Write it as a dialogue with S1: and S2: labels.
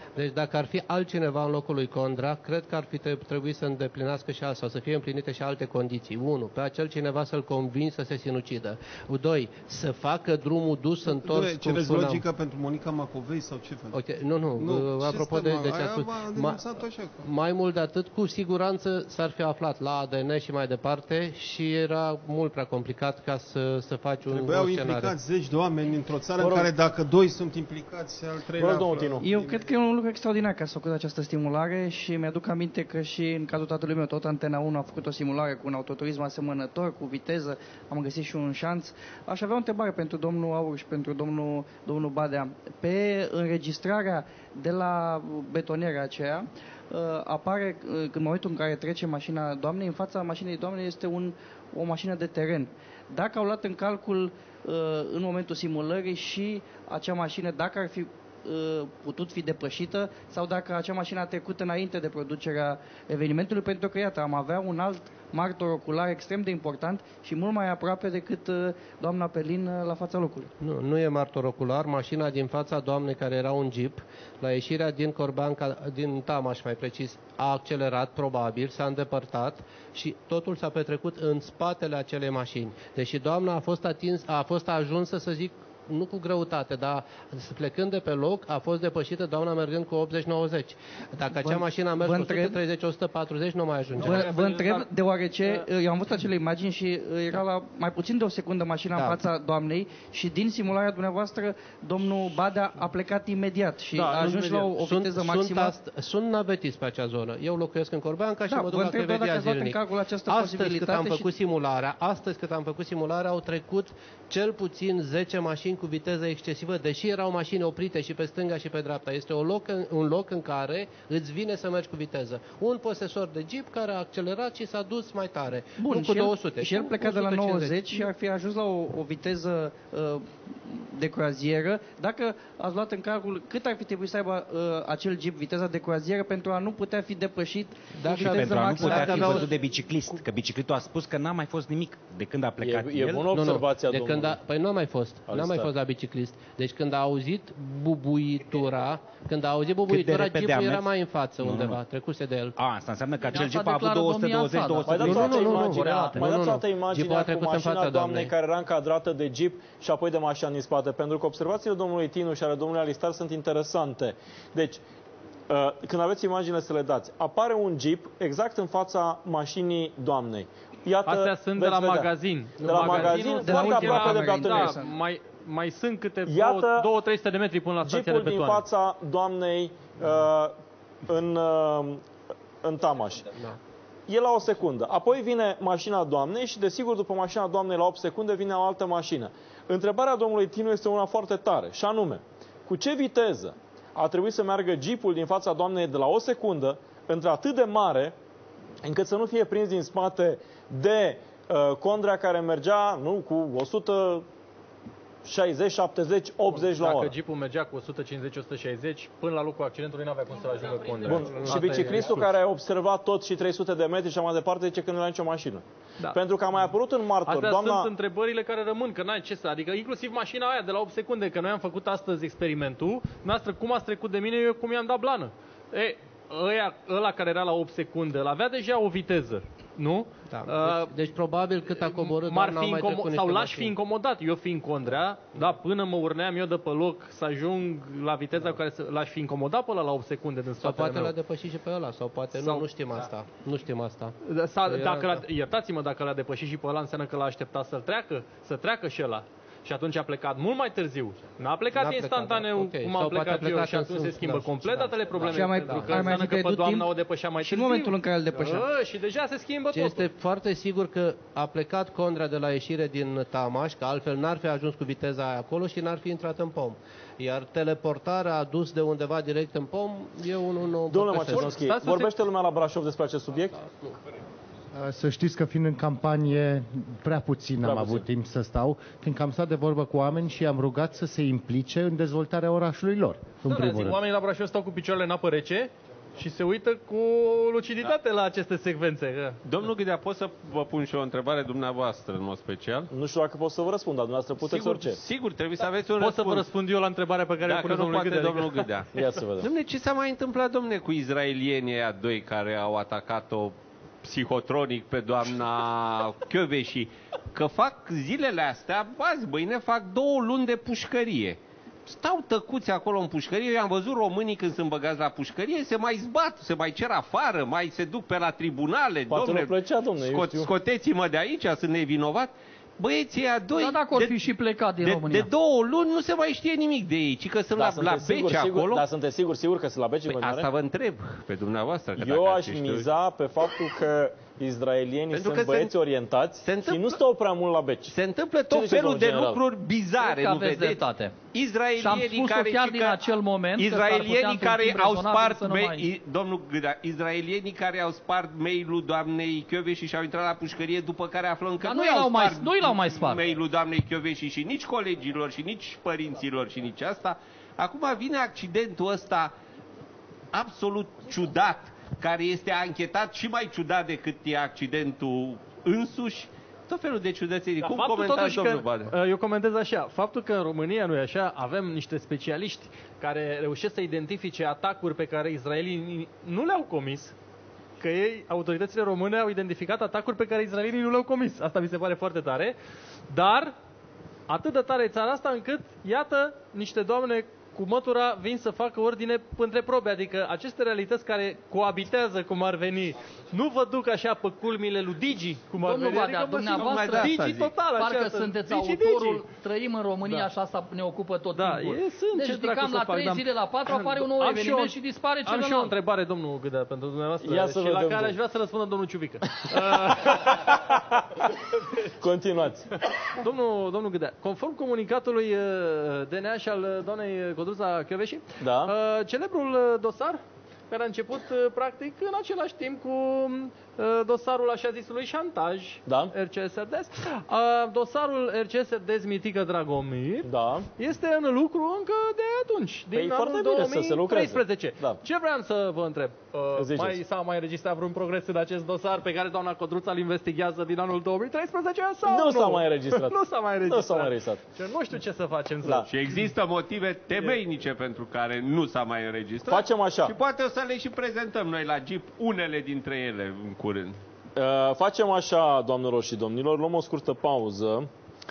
S1: Deci dacă ar fi altcineva în locul lui Condra, cred că ar fi treb- trebuit să îndeplinească și asta, să fie împlinite și alte condiții. Unu, pe acel cineva să-l convin să se sinucidă. Doi, să facă drumul dus întors,
S2: Doi,
S1: cum
S2: cereți
S1: spuneam.
S2: logică pentru Monica Macovei sau ce fel?
S1: Ok, nu, nu,
S2: Nu,
S1: nu
S2: ce
S1: apropo
S2: stăm,
S1: de,
S2: mă?
S1: de ce
S2: Aia
S1: a spus.
S2: m-a
S1: Ma-
S2: denunțat așa că-
S1: mai mult de atât, cu siguranță s-ar fi aflat la ADN și mai departe și era mult prea complicat ca să, să faci un,
S2: Trebuiau
S1: un scenariu.
S2: implicați zeci de oameni într-o țară
S3: Vă
S2: în
S3: rog.
S2: care dacă doi sunt implicați, al treilea...
S3: Vă rog, domnul
S2: află.
S3: Tinu.
S4: Eu cred că e un lucru extraordinar că s-a făcut această stimulare și mi-aduc aminte că și în cazul tatălui meu, tot Antena 1 a făcut o simulare cu un autoturism asemănător, cu viteză, am găsit și un șanț. Aș avea o întrebare pentru domnul Aur și pentru domnul, domnul Badea. Pe înregistrarea de la betonierea aceea, uh, apare, uh, în momentul în care trece mașina doamnei, în fața mașinii doamnei este un, o mașină de teren. Dacă au luat în calcul uh, în momentul simulării și acea mașină, dacă ar fi uh, putut fi depășită sau dacă acea mașină a trecut înainte de producerea evenimentului, pentru că, iată, am avea un alt martor ocular extrem de important și mult mai aproape decât uh, doamna Pelin uh, la fața locului.
S1: Nu, nu e martor ocular. Mașina din fața doamnei care era un jeep, la ieșirea din Corbeanca, din Tamaș mai precis, a accelerat probabil, s-a îndepărtat și totul s-a petrecut în spatele acelei mașini. Deși doamna a fost, atins, a fost ajunsă, să zic, nu cu greutate, dar plecând de pe loc, a fost depășită doamna mergând cu 80-90. Dacă acea
S4: Vă-
S1: mașină a mers
S4: vă
S1: cu
S4: întreb-
S1: 130-140, nu mai ajunge.
S4: Vă, vă întreb, deoarece uh, eu am văzut acele imagini și uh, era la mai puțin de o secundă mașina
S1: Da.
S4: în fața doamnei și din simularea dumneavoastră, domnul Badea a plecat imediat și
S3: Da,
S4: a ajuns la o, o
S1: sunt,
S4: viteză
S1: sunt,
S4: maximă.
S1: ast- sunt navetist pe acea zonă. Eu locuiesc în Corbeanca și
S4: Da,
S1: mă duc
S4: vă
S1: la
S4: întreb doar
S1: Crevedia
S4: dacă ați luat în
S1: zilnic.
S4: calcul această
S1: astăzi cât
S4: posibilitate
S1: am
S4: și-
S1: făcut simularea, astăzi cât am făcut simularea, au trecut cel puțin 10 mașini cu viteză excesivă, deși erau mașini oprite și pe stânga și pe dreapta. Este o loc, în- un loc în care îți vine să mergi cu viteză. Un posesor de jeep care a accelerat și s-a dus mai tare.
S4: Bun,
S1: nu cu
S4: și el,
S1: 200.
S4: și el
S1: cu
S4: pleca de la
S1: 150.
S4: 90 și ar fi ajuns la o, o viteză uh, de croazieră. Dacă ați luat în calcul cât ar fi trebuit să aibă uh, acel jeep viteza de croazieră pentru a nu putea fi depășit
S1: Dacă
S4: cu
S5: Și
S4: viteză
S5: pentru a nu
S4: maximă.
S5: putea
S1: Dacă
S5: fi
S1: aveau-
S5: văzut de biciclist, că biciclistul a spus că n-a mai fost nimic de când a plecat
S3: E, e
S5: el.
S3: bună
S1: Nu, nu,
S3: observația
S1: de
S3: domnului.
S1: când a, păi nu a mai fost. Nu a mai
S3: Alistar.
S1: fost la biciclist. Deci când a auzit bubuitura, când a auzit bubuitura,
S5: repede
S1: jeepul
S5: a
S1: era
S5: mers?
S1: mai în față
S5: Nu, nu,
S1: undeva,
S5: nu.
S1: trecuse de el.
S5: A, asta înseamnă că acel
S6: Asta
S5: jeep a avut
S6: declară domnia
S5: 220
S6: sa, da.
S3: Mai dați o
S5: 230
S3: dată
S1: Nu, nu, nu, nu,
S3: imaginea,
S1: corelate.
S3: mai
S1: Nu,
S3: dați o
S1: nu,
S3: dată
S1: nu. Jeepul a
S3: imaginea cu
S1: trecut în
S3: mașina
S1: fața
S3: doamnei
S1: doamnei.
S3: care era încadrată de jeep și apoi de mașina din spate, pentru că observațiile domnului Tinu și ale domnului Alistar sunt interesante. Deci, uh, când aveți imagine să le dați, apare un jeep exact în fața mașinii doamnei. Iată,
S7: Astea sunt de
S3: veți
S7: la
S3: vedea.
S7: magazin.
S3: De la magazin,
S7: Magazinul
S4: foarte
S7: era-
S4: aproape de
S7: Da,
S3: betonierie.
S7: mai, mai sunt câte
S3: Iată
S7: 200-300 de metri până la stația de
S3: Jeepul din
S7: betoane.
S3: fața doamnei uh, în, uh, în Tamaș.
S1: Da.
S3: E la o secundă. Apoi vine mașina doamnei și, desigur, după mașina doamnei, la 8 secunde, vine o altă mașină. Întrebarea domnului Tinu este una foarte tare, și anume, cu ce viteză a trebuit să meargă jeepul din fața doamnei de la o secundă, între atât de mare, încât să nu fie prins din spate de uh, Condrea care mergea nu, cu 100 60, 70, 80 la
S7: Dacă
S3: oră.
S7: jeepul mergea cu 150-160, până la locul accidentului n-avea cum să ajungă Condrea.
S3: Bun, și
S7: Asta e
S3: biciclistul
S7: exclus.
S3: care a observat tot și 300 de metri și așa mai departe zice că nu era nicio mașină.
S7: Da.
S3: Pentru că a mai apărut în martor,
S7: Astea
S3: doamna...
S7: sunt întrebările care rămân, că n-ai ce să... Adică inclusiv mașina aia de la 8 secunde, că noi am făcut astăzi experimentul, noastră cum ați trecut de mine, eu cum i-am dat blană. E, ăia, ăla care era la 8 secunde, îl avea deja o viteză, nu?
S1: Da.
S7: Uh,
S1: Deci, deci probabil cât a coborât
S7: m-ar
S1: doamna,
S7: fi
S1: au mai
S7: incomo-
S1: trecut
S7: sau
S1: niște
S7: l-aș fi
S1: mașini.
S7: incomodat, eu fiind Condrea, da, până mă urneam eu de pe loc să ajung la viteza cu care să, l-aș fi incomodat pe ăla la 8 secunde din
S1: Sau
S7: spatele
S1: poate
S7: meu.
S1: l-a depășit și pe ăla, sau poate
S7: Sau-
S1: nu, nu știm asta. Nu știm asta.
S7: Da, Sa,
S1: Era
S7: dacă l-a,
S1: asta.
S7: iertați-mă dacă l-a depășit și pe ăla, înseamnă că l-a așteptat să-l treacă, să treacă și ăla. Și atunci a plecat mult mai târziu. N-a plecat
S1: N-a plecat,
S7: instantaneu
S1: da. Ok.
S7: cum
S1: Sau
S7: am
S1: poate a
S7: plecat, eu
S1: plecat
S7: și
S1: în
S7: atunci se
S1: sens,
S7: schimbă
S1: da.
S7: complet
S1: Da.
S7: datele probleme.
S4: Și a mai-
S7: pentru că
S4: ar mai fi
S7: înseamnă că pe
S4: pierdut
S7: doamna
S4: timp
S7: o depășea mai
S4: și în
S7: târziu.
S4: momentul în care îl depășea.
S7: Da, și deja se schimbă
S1: Ce
S7: totul.
S1: este foarte sigur că a plecat Condrea de la ieșire din Tamaș, că altfel n-ar fi ajuns cu viteza aia acolo și n-ar fi intrat în pom. Iar teleportarea adus de undeva direct în pom, eu nu, nu
S3: Domnule
S1: împărtășesc.
S3: Macedonski,
S7: Stați să se-
S3: vorbește lumea la Brașov despre acest subiect?
S8: Să știți că fiind în campanie, prea puțin
S3: Prea
S8: am
S3: puțin.
S8: avut timp să stau, fiindcă am stat de vorbă cu oameni și am rugat să se implice în dezvoltarea orașului lor, în
S7: Da,
S8: primul
S7: zic,
S8: rând.
S7: oamenii la Brașov stau cu picioarele în apă rece și se uită cu luciditate la aceste secvențe.
S9: Domnul Ghidea, pot să vă pun și o întrebare dumneavoastră, în mod special?
S3: Nu știu dacă pot să vă răspund, dar dumneavoastră puteți
S9: sigur,
S3: orice.
S9: Sigur, trebuie să aveți un
S7: Pot să
S9: răspuns.
S7: vă răspund eu la întrebarea pe care o
S9: Dacă
S7: pune
S9: nu
S7: domnul
S9: poate
S7: Gâdea.
S9: domnul Gâdea.
S3: Ia să vedem.
S9: Domne, ce s-a mai întâmplat, domne, cu izraelienii aia doi care au atacat-o psihotronic pe doamna și Că fac zilele astea, azi, mâine fac două luni de pușcărie. Stau tăcuți acolo în pușcărie, eu am văzut românii când sunt băgați la pușcărie, se mai zbat, se mai cer afară, mai se duc pe la tribunale.
S3: Poate
S9: domne,
S3: nu plăcea, domne, eu știu.
S9: Scoteți-mă de aici, sunt nevinovat. Băieții ăia doi...
S6: Da, dacă or fi și plecat din
S9: de,
S6: România.
S9: de două luni nu se mai știe nimic de ei, ci că sunt
S3: Da,
S9: la,
S3: sunteți
S9: la
S3: sigur,
S9: beci
S3: sigur,
S9: acolo.
S3: Dar sunteți sigur, sigur că sunt la beci în
S9: Păi
S3: continuare?
S9: asta vă întreb pe dumneavoastră. Că
S3: Eu
S9: dacă
S3: aș
S9: ați știut-
S3: miza pe faptul că izraelienii
S9: Pentru
S3: sunt
S9: că se-
S3: băieți orientați
S9: se
S3: și
S9: întâmplă-
S3: nu stau prea mult la beci.
S9: Se întâmplă
S3: Ce
S9: tot
S3: zice
S9: felul
S3: domnul
S9: de
S3: general?
S9: lucruri bizare,
S6: Cred că
S9: nu
S6: aveți
S9: vedeți?
S6: dreptate. Și am
S9: Izraelienii
S6: spus-o
S9: care,
S6: chiar
S9: și
S6: din
S9: că-
S6: acel moment că s-ar putea
S9: Izraelienii
S6: într-un
S9: care
S6: timp
S9: au
S6: rezonabil
S9: spart
S6: să nu
S9: mail,
S6: mai-
S9: i- domnul Gâdea, izraelienii care au spart mail-ul doamnei Chioveși și au intrat la pușcărie după care aflăm că
S6: Dar
S9: nu
S6: nu
S9: i-au
S6: l-au mai-
S9: spart
S6: nu l-au mai spart.
S9: mail-ul doamnei Chioveși și nici colegilor și nici părinților și nici asta. Acum vine accidentul ăsta absolut ciudat, care este anchetat și mai ciudat decât e accidentul însuși. Tot felul de ciudățenii.
S7: Dar
S9: Cum
S7: faptul
S9: comentați,
S7: totuși
S9: domnul
S7: că,
S9: Badea?
S7: uh, Eu comentez așa, faptul că în România, nu e așa, avem niște specialiști care reușesc să identifice atacuri pe care israelienii nu le-au comis, că ei, autoritățile române, au identificat atacuri pe care israelienii nu le-au comis. Asta mi se pare foarte tare. Dar atât de tare e țara asta încât, iată, niște doamne cu mătura vin să facă ordine între probe, adică aceste realități care coabitează, cum ar veni, nu vă duc așa pe culmile lui Digi, cum ar
S6: Domnul
S7: veni,
S6: Badea,
S7: adică mă simt
S6: dumneavoastră,
S7: numai de Digi total, așa,
S6: parcă
S7: sunt
S6: sunteți
S7: Digi,
S6: autorul,
S7: Digi.
S6: trăim în România
S7: Da.
S6: și asta ne ocupă tot
S7: Da,
S6: timpul.
S7: e, sunt,
S6: deci
S7: ce
S6: de
S7: dracu
S6: cam
S7: să
S6: la
S7: fac,
S6: 3
S7: dar-
S6: zile, la 4 apare un nou
S7: Am și
S6: eveniment
S7: eu-
S6: și dispare
S7: Am și eu o
S6: celălalt.
S7: întrebare, domnul Gâdea, pentru dumneavoastră
S3: Ia să
S7: și la
S3: vedem,
S7: care
S3: domnul.
S7: aș vrea să răspundă domnul Ciuvică.
S3: Continuați.
S7: domnul, domnul Gâdea, conform comunicatului uh, DNA și al uh, doamnei Codruța Chioveși,
S3: Da.
S7: uh, celebrul uh, dosar care a început uh, practic în același timp cu uh, dosarul așa zisului șantaj
S3: Da.
S7: RCS Serdez. Uh, dosarul RCS Serdez Mitică Dragomir
S3: Da.
S7: este în lucru încă de atunci, din
S3: Păi,
S7: anul
S3: foarte bine să se lucreze.
S7: 2013.
S3: Da.
S7: Ce vreau să vă întreb? Uh,
S3: Ziceți.
S7: mai s-a mai înregistrat vreun progres în acest dosar pe care doamna Codruța îl investigează din anul 2013 sau
S3: Nu s-a mai înregistrat.
S7: nu s-a mai
S3: Nu
S7: înregistrat.
S3: s-a mai înregistrat.
S7: Și nu știu ce să facem.
S3: Da.
S7: Să...
S9: Și există motive temeinice pentru care nu s-a mai înregistrat.
S3: Facem așa.
S9: Și poate o să le și prezentăm noi la GIP unele dintre ele în curând.
S3: Uh, facem așa, doamnelor și domnilor, luăm o scurtă pauză.